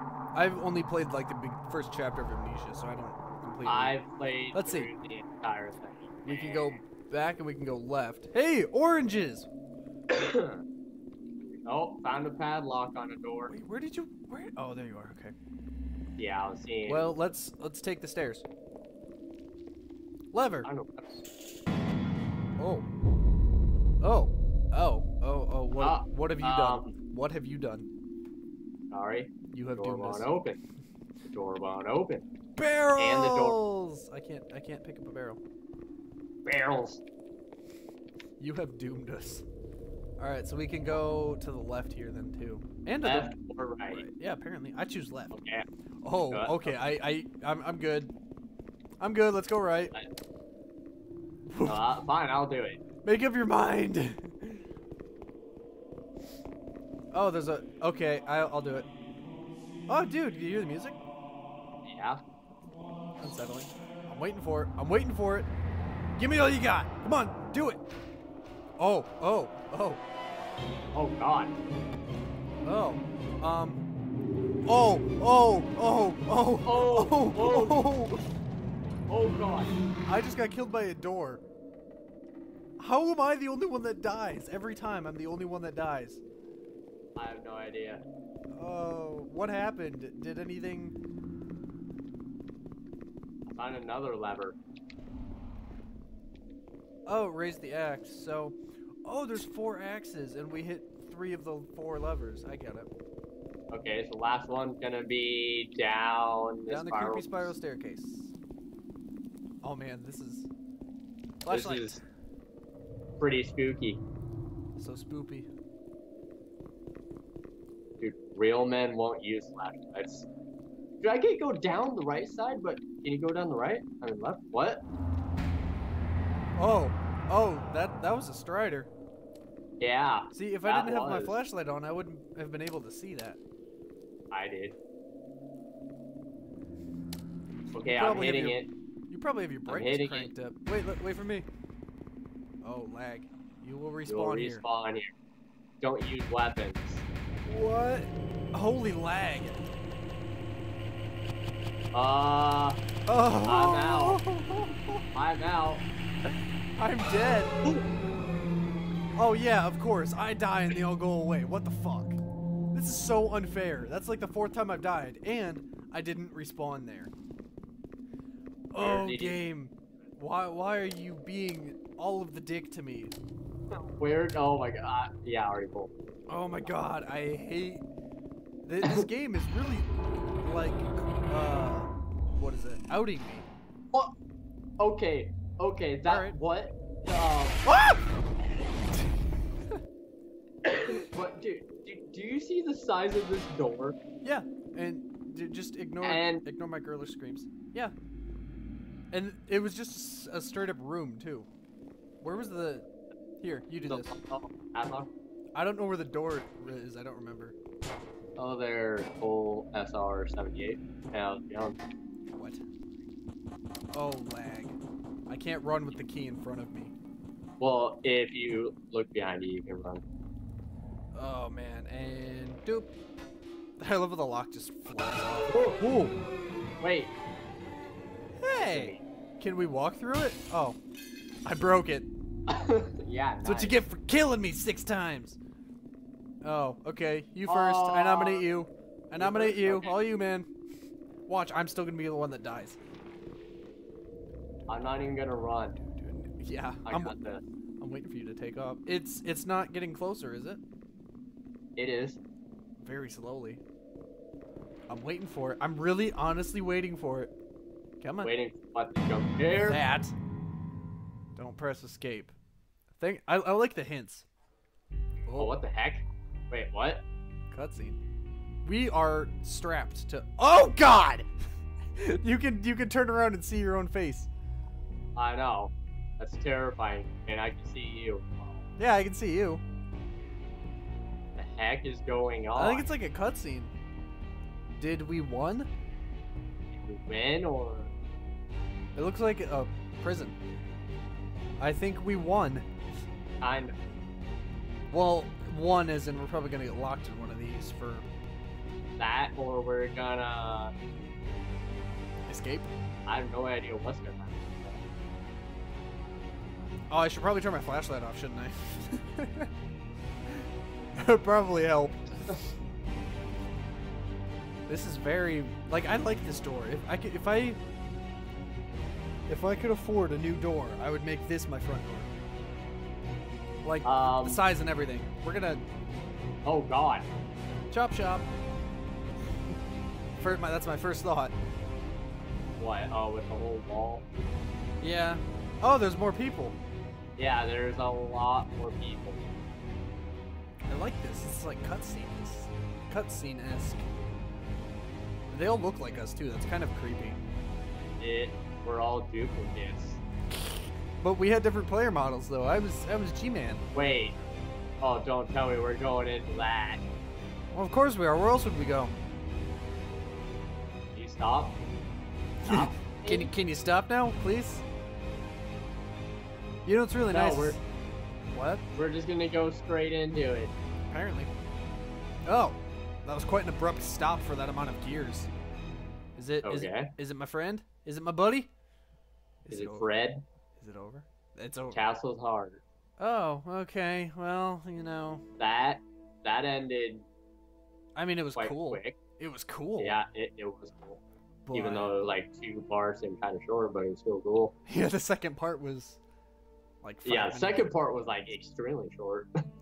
I've only played like the big first chapter of Amnesia, so I don't completely. I've played Let's see. the entire thing. We can go back and we can go left. Hey, oranges! oh, found a padlock on a door. Wait, where did you? Where? Oh, there you are. Okay. Yeah, I was seeing. Well, let's let's take the stairs. Lever. I know. Oh. Oh. Oh. Oh. Oh. What? Ah, what have you um, done? What have you done? Sorry. You have Door doomed won't us. open. Door won't open. Barrels. And the door. I can't. I can't pick up a barrel. Barrels. You have doomed us. All right, so we can go to the left here then too, and to Left the or right. right. Yeah, apparently I choose left. Okay. Oh, okay. I I I'm I'm good. I'm good. Let's go right. Uh, fine, I'll do it. Make up your mind. oh, there's a. Okay, I'll, I'll do it. Oh, dude, do you hear the music? Yeah. Unsettling. I'm waiting for it. I'm waiting for it. Give me all you got. Come on, do it. Oh, oh, oh, Oh god. oh. Um. Oh, oh, oh, oh, Oh, oh, oh. oh. Oh god. I just got killed by a door. How am I the only one that dies? Every time I'm the only one that dies. I have no idea. Oh, what happened? Did anything? Find another lever. Oh, raise the axe. So, oh, there's four axes, and we hit three of the four levers. I get it. Okay, so last one's gonna be down this Down the spiral. creepy spiral staircase. Oh man, this is This is pretty spooky. So spoopy. Dude, real men won't use flashlights. Dude, I can go down the right side, but can you go down the right? I mean left? What? Oh, oh, that that was a strider. Yeah, See, if I didn't have my flashlight on, I wouldn't have been able to see that. I did. Okay, You I'm hitting your- it. You probably have your hitting cranked up. Wait, look, wait for me. Oh, lag. You will You'll respawn here. here. Don't use weapons. What? Holy lag. Uh, Oh. I'm out. I'm out. I'm dead. Oh yeah, of course. I die and they all go away. What the fuck? This is so unfair. That's like the fourth time I've died, and I didn't respawn there. Oh, game. Why why are you being all of the dick to me? Where? Oh my god. Yeah, already full. Oh my god, I hate Th- this game is really like uh what is it? Outing me. What? Okay. Okay. That Alright. what? Um. Ah! But dude, do, do you see the size of this door? Yeah, and d- just ignore And- ignore my girlish screams. Yeah, and it was just a straight up room too. Where was the? Here, you do The- this. oh? I don't know where the door is. I don't remember. Oh, they're full SR 78. Yeah, yeah. What? Oh lag. I can't run with the key in front of me. Well, if you look behind you, you can run. Oh man, and doop. I love how the lock just flies off. Oh, Ooh. wait. Hey! Can we walk through it? Oh. I broke it. yeah, That's what you get for killing me six times. Oh, okay. You first. I nominate you. I nominate first? you. Okay. All you, man. Watch, I'm still gonna be the one that dies. I'm not even gonna run. Yeah, I I'm, got this. I'm waiting for you to take off. It's it's not getting closer, is it? It is. Very slowly. I'm waiting for it. I'm really honestly waiting for it. Come on. Waiting for what to jump there. That. Don't press escape. Think I, I like the hints. Oh, what the heck? Wait, what? Cutscene. We are strapped to. Oh God! you can you can turn around and see your own face. I know. That's terrifying. And I can see you. Yeah, I can see you. The heck is going on? I think it's like a cutscene. Did we won? Did we win or It looks like a prison. I think we won. kind of? Well, one is, and we're probably gonna get locked in one of these for that or we're gonna escape. I have no idea what's gonna happen. Oh, I should probably turn my flashlight off, shouldn't I? It'd probably help. this is very like I like this door. If I could, if I if I could afford a new door, I would make this my front door. Like Um, the size and everything. We're gonna Oh god. chop shop. First, my, that's my first thought. What? Oh, with the whole wall? Yeah. Oh, there's more people. Yeah, there's a lot more people. I like this. It's like cutscenes. Cutscene esque. They all look like us too. That's kind of creepy. It we're all duplicates. But we had different player models though. I was I was G-Man. Wait. Oh, don't tell me we're going into that. Well, of course we are. Where else would we go? Can You stop? Stop. Can you can you stop now, please? You know it's really No, nice. we're- What? We're just gonna go straight into it. Apparently. Oh, that was quite an abrupt stop for that amount of gears. Is it? Is it? Okay. Is it my friend? Is it my buddy? Is it over? Fred? Is it over? It's over. Castle's Heart. Oh, okay. Well, you know, That that ended I mean, it was cool. quick. It was cool. Yeah, it, it was cool. Even though like two bars and kind of short, but it was still cool. yeah, the second part was like. five Yeah, the minutes. second part was like extremely short.